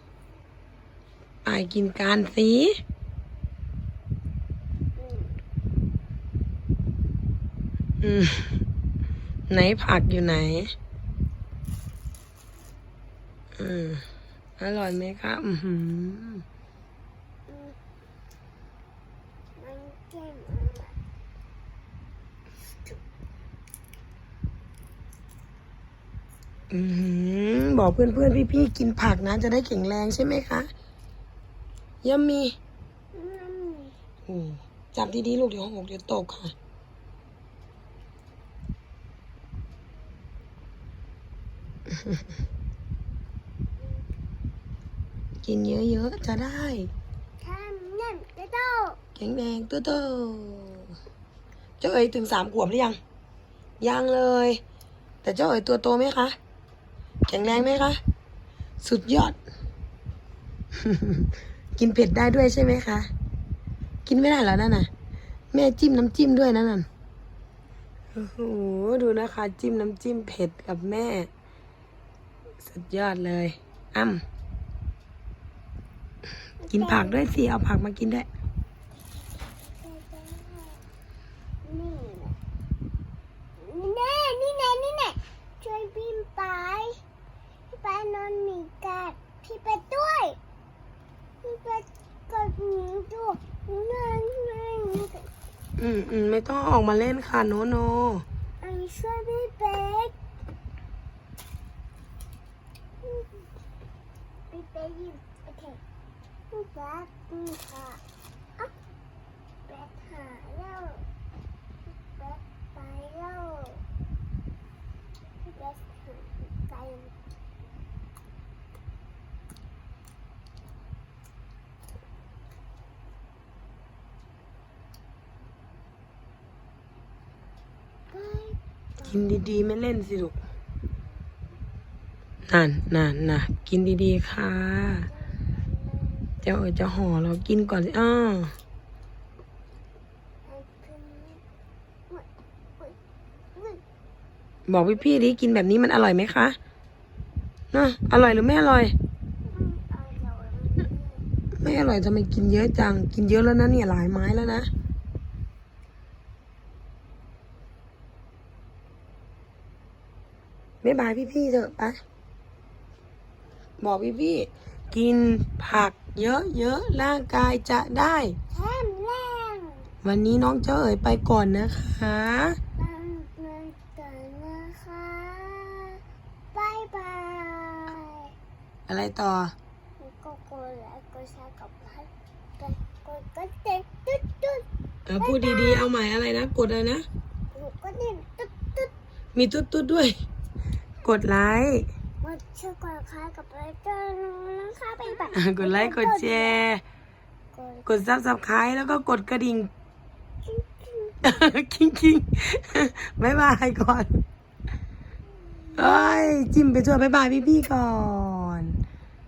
ไปกินการสิอืมอืมไหนผักอยู่ไหน อืมอร่อยไหมคะอือหืออืมมันเก่งอะไร อือหือ บอกเพื่อนเพื่อนพี่พี่ๆกินผักนะ จะได้แข็งแรงใช่ไหมคะยัมมีอืมอืมจับดีๆลูกเดี๋ยวหกเดี๋ยวตกค่ะ กินเยอะๆจะได้ทำนั่นก็โตแข็งแรงตัวโตเจ้าเอ๋ยถึงสามขวบหรือยัง ยังเลย แต่เจ้าเอ๋ยตัวโตไหมคะ แข็งแรงไหมคะ สุดยอด กินเผ็ดได้ด้วยใช่ไหมคะ กินไม่ได้แล้วนั่นน่ะ แม่จิ้มน้ำจิ้มด้วยนะนั่นโอ้โหดูนะคะ จิ้มน้ำจิ้มเผ็ดกับแม่ สุดยอดเลยอ้ำกินผักด้วยสิ เอาผักมากินด้วย นี่แน่นี่แน่นี่แน่ช่วยพี่ไปพี่ไป นอนหนีกัดพี่ไปด้วยพี่ไปกดหนีด้วยนั่นนั่นอืมอืมไม่ต้องออกมาเล่นค่ะโนโนไอ้ช่วยพี่เป๊กพี่เป๊กยิ้มโอเคพี่แป๊กนี่ค่ะอ๊ะแป๊กหาแล้วพี่แป๊กไปแล้วพี่แป๊กหาไป ไป กินดีๆ ไม่เล่นสิลูกนั่นนั่นนะกินดีๆ ค่ะ เจ้าเอ๋จะห่อเรากินก่อนสิอ้าวไอ้คืนนี้อุ๊ยอุ๊ยอุ๊ยบอกพี่ดิกินแบบนี้มันอร่อยไหมคะนะอร่อยหรือไม่อร่อย ไม่อร่อยทำไมกินเยอะจัง กินเยอะแล้วนะเนี่ยหลายไม้แล้วนะ บ๊ายบายพี่ๆเถอะไปะบอกพี่ๆกินผักเยอะๆร่างกายจะได้แข็งแรงวันนี้น้องเจ้าเอ๋ยไปก่อนนะคะตั้งเงินกันนะคะบายบาย อะไรต่อก็กดไลค์กดแชร์กับพัดกดกดกระดิ่งตุ๊ดตุ๊ดเอาพูดดีๆ เอาใหม่อะไรนะ กดอะไรนะกดกระดิ่งตุ๊ดตุ๊ดมีตุ๊ดๆด้วย กดไลค์กดชื่อกดคล้ายกับไลค์กันนะคะไปแบบกดไลค์กดแชร์กดกดซับสไครต์แล้วก็กดกระดิ่งกิ้งกิ้งคิงคิงๆบ๊ายบายก่อนเอ้ยจิ้มไปทั่วบ๊ายบายพี่ๆก่อน